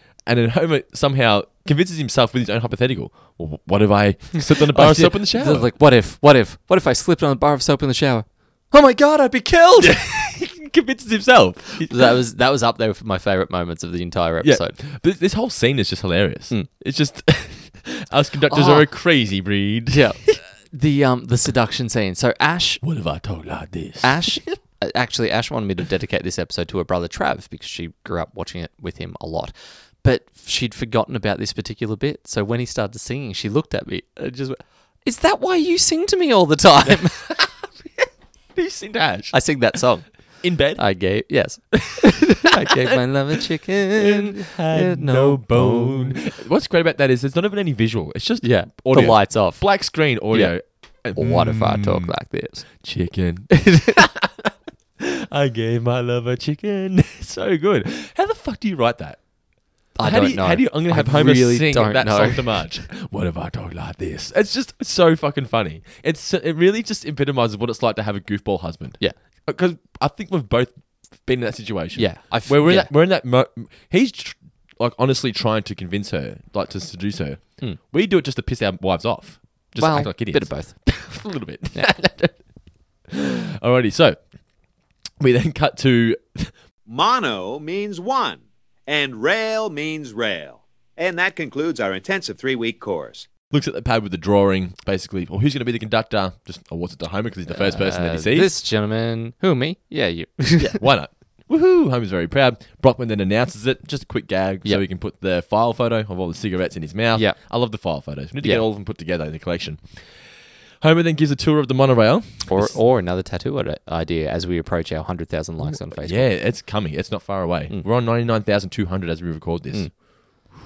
And then Homer somehow convinces himself with his own hypothetical. Well, what if I slipped on a Oh, bar of soap in the shower? Like, what if? What if? What if I slipped on a bar of soap in the shower? Oh my god, I'd be killed. convinces himself. that was that was up there for my favorite moments of the entire Yeah, episode. Hmm. but this whole scene is just hilarious. It's just us conductors Oh. are a crazy breed. Yeah. the um the seduction scene. So Ash What have I told like this? Ash uh, actually Ash wanted me to dedicate this episode to her brother Trav because she grew up watching it with him a lot. But she'd forgotten about this particular bit. So when he started singing, she looked at me and just went, Is that why you sing to me all the time? you seen Ash I sing that song. in bed? I gave yes. I gave my love a chicken. Had no bone. What's great about that is there's not even any visual. It's just Yeah. audio. The lights off. black screen audio. And What if I talk like this? chicken. I gave my love a chicken. so good. How the fuck do you write that? I how don't do you, know. How do you, I'm going to I have Homer really sing don't that know. song to Marge. What if I talk like this? It's just so fucking funny. It's so- It really just epitomizes what it's like to have a goofball husband. Yeah. Because Uh, I think we've both been in that situation. Yeah, I f- Where we're, yeah. In that, we're in that. Mo- he's tr- like honestly trying to convince her, like to seduce her. We do it just to piss our wives off. Just Hmm. well, act like idiots. bit of both. a little bit. Alrighty, so we then cut to Mono means one, and rail means rail. And that concludes our intensive three week course. looks at the pad with the drawing, basically. Well, who's going to be the conductor? Just awards it to Homer because he's the first person that Uh, he sees. This gentleman, who me? Yeah, you. Why not? Woohoo! Homer's very proud. Brockman then announces it, just a quick gag, so Yep. he can put the file photo of all the cigarettes in his mouth. Yep. I love the file photos. We need to Yep. get all of them put together in the collection. Homer then gives a tour of the monorail. or or another tattoo ide- idea as we approach our hundred thousand likes on Facebook. Yeah, it's coming. It's not far away. Mm. We're on 99,200 as we record this.